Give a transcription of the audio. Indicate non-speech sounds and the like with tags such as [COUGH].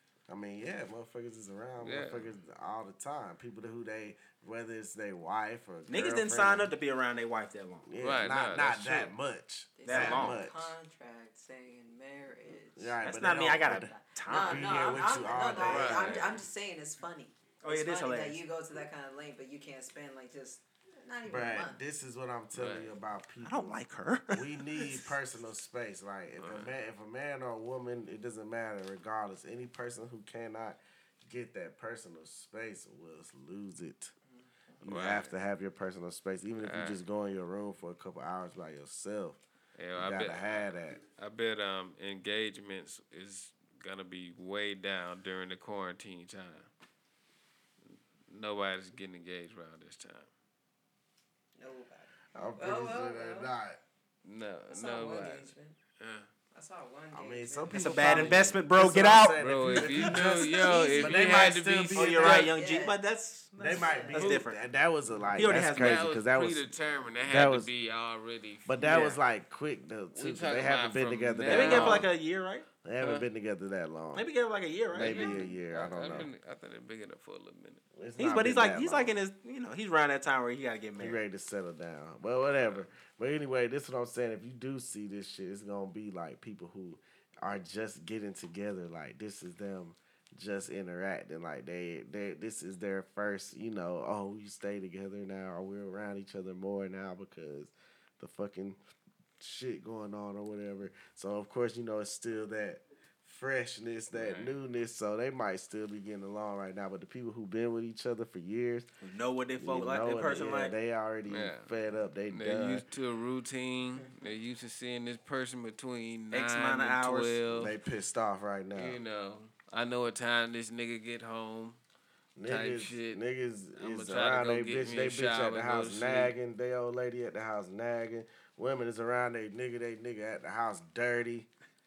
I mean, yeah, motherfuckers is around Yeah. motherfuckers all the time. People who they whether it's their wife or Niggas didn't sign up to be around their wife that long. yeah, Right, not, nah, not that's that true. much. They That signed a much. Contract saying marriage. Right, That's but not they me. I don't- got a No, time. be no, here I'm, with I'm, you no, all no, day. I'm, I'm just saying it's funny. Oh, it's yeah, it is funny hilarious. that you go to that kind of length, but you can't spend like just not even a Brad, month. this is what I'm telling Right. you about people. I don't like her. [LAUGHS] we need personal space. Like if a man, if a man or a woman, it doesn't matter. Regardless, any person who cannot get that personal space will lose it. You Right. have to have your personal space, even if you Right. just go in your room for a couple hours by yourself. You Yeah, I gotta bet have that. I bet um engagements is gonna be way down during the quarantine time. Nobody's getting engaged around this time. Nobody. I'm pretty Oh, Well, well, sure they're well. not. No, I saw one nobody. engagement. Yeah. I saw one I engagement. mean, some people. That's a bad probably- investment, bro. That's Get what I'm out. saying. Bro, if you know, just- yo, if But you they might had to still be, be oh, in you're that- right, young G. Yeah. But that's, They might be That's different. That, that was a like. He already That's has- crazy that was because that was. predetermined. That, that had was- to be already. But that Yeah. was like quick though too. 'cause They talking haven't about been from together now they've been together that for long. like a Uh. year, right? They haven't Huh? been together that long. They've been together for like a year, right? Maybe Yeah. a year. I don't I've know. been- I think they've been together for a little minute. It's He's not but been he's like that he's like long. in his you know he's around that time where he gotta get He married. ready to settle down. But whatever. But anyway, this is what I'm saying. If you do see this shit, it's gonna be like people who are just getting together. Like this is them just interacting. Like they they this is their first, you know, oh we stay together now or we're around each other more now because the fucking shit going on or whatever. So of course, you know, it's still that freshness, that Right. newness. So they might still be getting along right now. But the people who've been with each other for years, You know what they you folk like know that it, person yeah, like. they already Yeah. fed up. They They're done. used to a routine. They're used to seeing this person between nine X and amount of hours. twelve. they pissed off right now. You know, I know what time this nigga get home. type niggas, shit. niggas I'ma is try to around go they get bitch. me They a bitch at shower, the go house sleep. nagging. They old lady at the house nagging. Women is around they nigga. They nigga at the house dirty,